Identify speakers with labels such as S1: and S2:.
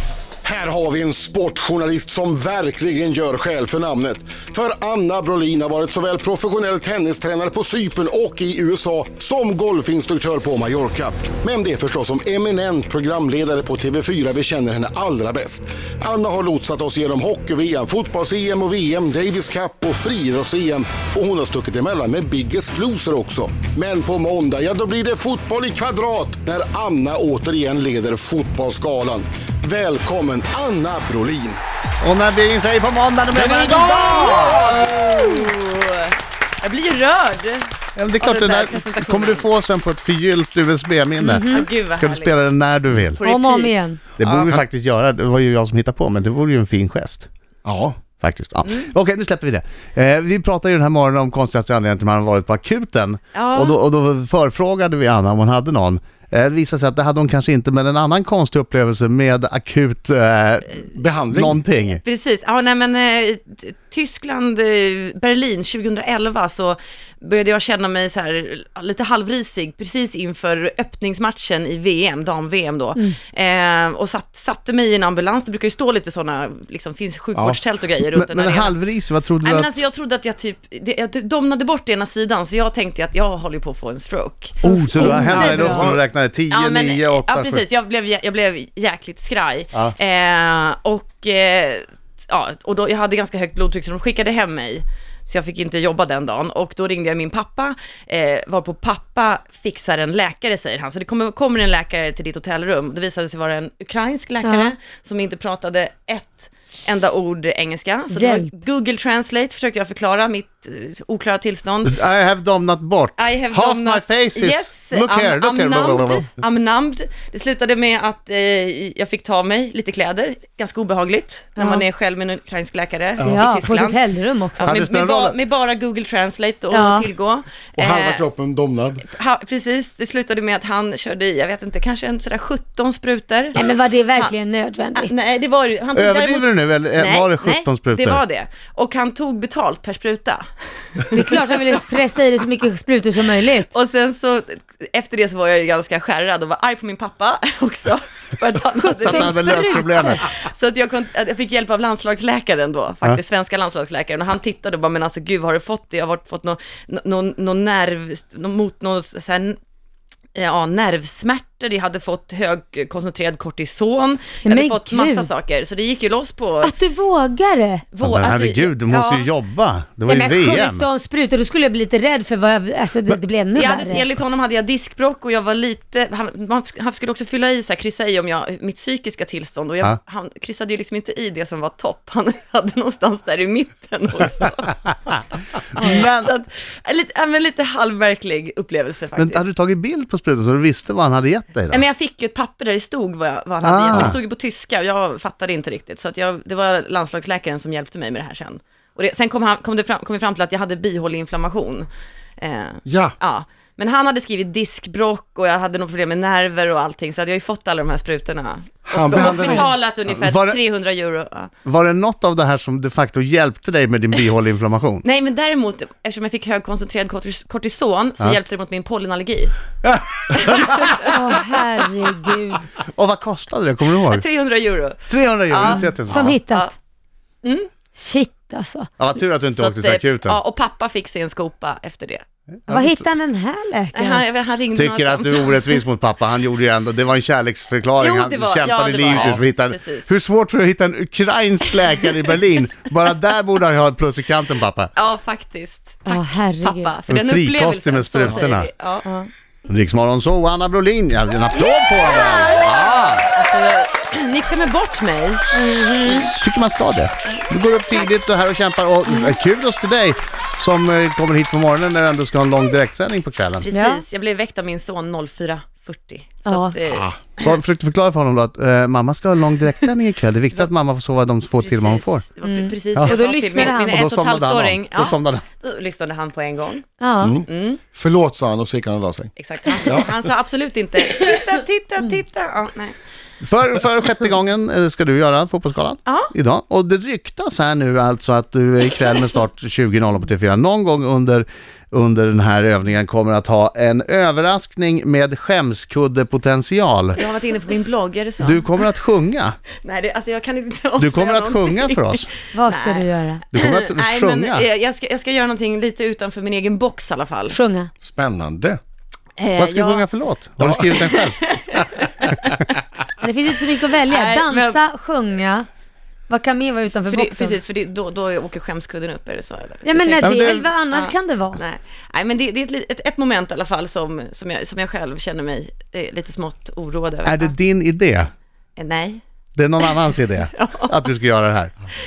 S1: Här har vi en sportjournalist som verkligen gör skäl för namnet. För Anna Brolin har varit såväl professionell tennistränare på Cypern och i USA som golfinstruktör på Mallorca. Men det är förstås som eminent programledare på TV4 vi känner henne allra bäst. Anna har lotsat oss genom hockey-VM, fotbolls-EM och VM, Davis Cup och friidrotts-EM och hon har stuckit emellan med Biggest Loser också. Men på måndag, ja då blir det fotboll i kvadrat när Anna återigen leder Fotbollsgalan. Välkommen Anna Brolin!
S2: Och när Bingen säger på måndag, då blir
S3: Men
S2: man
S3: igång!
S2: igång!
S3: Jag blir ju rörd.
S2: Ja, men det är klart,
S3: Ja, det
S2: den
S3: där
S2: här
S3: presentationen. Mhm.
S2: kommer du få sen på ett förgyllt USB-minne.
S3: Ja, gud, vad
S2: Ska du
S3: härligt.
S2: spela den när du vill.
S3: På
S4: Om och om
S3: repeat.
S4: igen.
S2: Det borde vi faktiskt göra, det var ju jag som hittade på, men det vore ju en fin gest.
S1: Ja.
S2: Faktiskt. Ja.
S3: Mm.
S2: Okej, nu släpper vi det. Eh, vi pratade ju den här morgonen om konstigaste anledningen till att man har varit på akuten.
S3: Ja.
S2: Och, då, och då förfrågade vi Anna om hon hade någon. Eh, det visade sig att det hade hon kanske inte, men en annan konstig upplevelse med akut eh,
S1: Behandling.
S2: någonting.
S3: Precis. Ja, nej, men, eh, t- Tyskland, eh, Berlin 2011 så började jag känna mig så här, eh, lite halvrisig precis inför öppningsmatchen i VM, dam-VM då. Eh, och satt, satte mig i en ambulans, det brukar ju stå lite sådana, liksom finns sjukvårdstält och grejer runt
S2: Men,
S3: den
S2: men
S3: arenan.
S2: halvrisig, vad trodde
S3: Nej,
S2: du
S3: men
S2: att...
S3: alltså, jag trodde att jag typ, det, jag domnade bort ena sidan så jag tänkte att jag håller ju på att få en stroke.
S2: Oh, så du har händerna i
S4: bra.
S2: luften och räknade 10, 9, 8,
S3: ja, precis. Jag blev, jä- jag blev jäkligt skraj.
S2: Ja.
S3: Eh, och eh, ja, och då, jag hade ganska högt blodtryck så de skickade hem mig. Så jag fick inte jobba den dagen och då ringde jag min pappa, eh, var på pappa fixar en läkare säger han. Så det kommer, kommer en läkare till ditt hotellrum. Det visade sig vara en ukrainsk läkare
S4: Ja.
S3: som inte pratade ett enda ord engelska. Så det
S4: Hjälp.
S3: var Google Translate försökte jag förklara mitt eh, oklara tillstånd.
S2: I have domnat bort.
S3: I have
S2: Half
S3: done
S2: my
S3: not-
S2: face is...
S3: Yes,
S2: look
S3: I'm,
S2: here, look
S3: I'm
S2: here. blah, blah, blah, blah.
S3: numbed, I'm numbed. Det slutade med att eh, jag fick ta mig lite kläder, ganska obehagligt när
S4: Ja.
S3: man är själv med en ukrainsk läkare i
S4: Ja, på ett
S3: Tyskland.
S4: hotellrum också.
S3: Ja,
S2: Hade du
S3: med,
S2: spelat
S3: med, ba,
S2: rollen?
S3: med bara Google Translate och
S4: Ja.
S3: tillgå.
S1: Och halva
S3: Eh,
S1: kroppen domnad.
S3: ha, precis, det slutade med att han körde i, jag vet inte, kanske en sådär 17 sprutor.
S4: Nej men var det verkligen nödvändigt?
S3: Ah, nej, det var ju... Han tog
S2: Överdriver
S3: däremot-
S2: du nu eller eh,
S3: Nej,
S2: var det 17
S3: nej,
S2: sprutor?
S3: det var det. Och han tog betalt per spruta.
S4: Det är klart han ville pressa i dig så mycket sprutor som möjligt.
S3: Och sen så, efter det så var jag ju ganska skärrad och var arg på min pappa också. För att han
S2: För att han
S3: hade
S2: hade löst problemet.
S3: så att jag, kon- att jag fick hjälp av landslagsläkaren då, faktiskt, svenska landslagsläkaren. Och han tittade och bara, men alltså gud, vad har du fått det? Jag har varit- fått någon nå, nå, nå nerv, nå, mot någon så här, ja, nervsmärtor, jag hade fått hög koncentrerad kortison, jag hade
S4: men
S3: fått
S4: gud.
S3: massa saker. Så det gick ju loss på...
S4: Att du vågade!
S3: vår-
S2: Ja, men
S3: alltså,
S2: herregud, du måste ju jobba. Det var
S4: Nej
S2: ju
S4: men
S2: VM.
S4: 17 sprutor, då skulle jag bli lite rädd för vad jag, alltså det, det blev ännu
S3: Jag hade,
S4: värre.
S3: enligt honom hade jag diskbråck och jag var lite, han, man, han skulle också fylla i, så här, kryssa i om jag, mitt psykiska tillstånd och jag,
S2: Ja.
S3: han kryssade ju liksom inte i det som var topp, han hade någonstans där i mitten också.
S2: Men,
S3: så att, äh, lite, ja, men lite halvmärklig upplevelse
S2: men
S3: faktiskt.
S2: hade du tagit bild på sprutan så du visste vad han hade gett dig? Då?
S3: Nej, men jag fick ju ett papper där det stod vad, jag, vad han hade
S2: Ah.
S3: gett mig. Det stod ju på tyska och jag fattade inte riktigt. Så att jag, det var landslagsläkaren som hjälpte mig med det här sen. Och det, sen kom, han, kom, det fram, kom vi fram till att jag hade bihåleinflammation. Eh,
S1: Ja.
S3: Ja, men han hade skrivit diskbrock och jag hade något problem med nerver och allting, så hade jag ju fått alla de här sprutorna.
S1: Han
S3: och och
S1: behandlade-
S3: betalat ungefär
S2: Var det-
S3: 300 euro. Ja.
S2: Var det något av det här som de facto hjälpte dig med din bihåleinflammation?
S3: Nej, men däremot, eftersom jag fick hög koncentrerad kortis- kortison, så hjälpte det mot min pollenallergi.
S4: Åh herregud.
S2: Och vad kostade det, kommer du ihåg?
S3: 300 euro.
S2: 300 euro, ja. 30
S4: Som
S2: ja.
S4: hittat.
S3: Mm.
S4: Shit alltså.
S2: ja, vad tur att du inte åkte till
S3: eh,
S2: akuten.
S3: ja, och pappa fick sig en skopa efter det.
S4: Var hittade han den här
S3: Nej,
S4: läkaren?
S3: Han, han ringde
S2: Tycker
S3: några
S2: att du är orättvis mot pappa, han gjorde ju ändå, det var en kärleksförklaring,
S3: Jo,
S2: han
S3: det var- ja,
S2: kämpade
S3: det var
S2: livet
S3: det.
S2: ur för att hitta en,
S3: Precis.
S2: Hur svårt tror du att hitta en ukrainsk läkare i Berlin? Bara där borde han ju ha ett plus i kanten pappa.
S3: Ja, faktiskt. Tack
S4: Ja, herregud.
S3: pappa för
S2: En
S3: den
S2: frikostig
S3: upplevelsen.
S2: med
S3: så säger
S2: sprutorna.
S3: vi. Ja.
S2: Riksmorgon så, Anna Brolin, ja, en applåd på honom! Ja,
S3: Alltså, ni klämmer bort mig.
S2: tycker man ska det. Du går upp tidigt och här och kämpar och eh, kudos till dig som eh, kommer hit på morgonen när du ändå ska ha en lång direktsändning på kvällen.
S3: Precis,
S4: Ja.
S3: jag blev väckt av min son 04.40. Så
S4: Ja.
S3: att, eh,
S2: Ah. Så jag försökte förklara för honom då att eh, mamma ska ha en lång direktsändning ikväll, det är viktigt att mamma får sova de få timmar hon får.
S3: Det var pre- precis
S2: Ja.
S3: det jag
S4: Och då
S3: sa till
S4: lyssnade
S3: min,
S4: han.
S3: min
S2: Mm. Och då
S3: ett och ett
S2: somnade
S3: halvt
S2: han
S3: åring.
S2: om. Då somnade han.
S3: då lyssnade han på en gång.
S4: Ja.
S3: Mm.
S1: Förlåt sa han och så gick han och la sig.
S3: Exakt. Han, sa- han sa absolut inte titta, titta, titta. Ja, nej.
S2: För, för sjätte gången eh, ska du göra Fotbollsgalan
S3: Ja.
S2: idag. Och det ryktas här nu alltså att du ikväll med start 20.00 på TV4 någon gång under, under den här övningen kommer att ha en överraskning med skämskuddepotential.
S3: Jag har varit inne på min blogg, är det så?
S2: Du kommer att sjunga.
S3: Nej, det, alltså jag kan inte
S2: Du kommer att
S3: avslöja
S2: sjunga för oss.
S4: Vad ska
S3: Nej.
S4: du göra?
S2: Du kommer att
S3: Nej, men
S2: sjunga.
S3: eh, jag ska, jag ska göra någonting lite utanför min egen box i alla fall.
S4: Sjunga.
S1: Spännande.
S3: Eh,
S2: Vad ska du
S3: jag-
S2: sjunga för låt? Har du skrivit den själv?
S4: Men Det finns inte så mycket att välja.
S3: Nej, men-
S4: Dansa, sjunga. Vad kan mer vara utanför
S3: För det,
S4: boxen?
S3: precis, för det, då, då åker skämskudden upp, är det så? Eller?
S4: Ja men nej,
S2: Ja, men
S4: det är
S2: det-
S4: väl vad annars
S3: Ja.
S4: kan det vara?
S3: Nej. Nej, men det, det är ett, li- ett, ett moment i alla fall som, som, jag, som jag själv känner mig eh, lite smått oroad över.
S2: Är det din idé?
S3: Eh, Nej,
S2: Det är någon annans idé att du ska göra det här.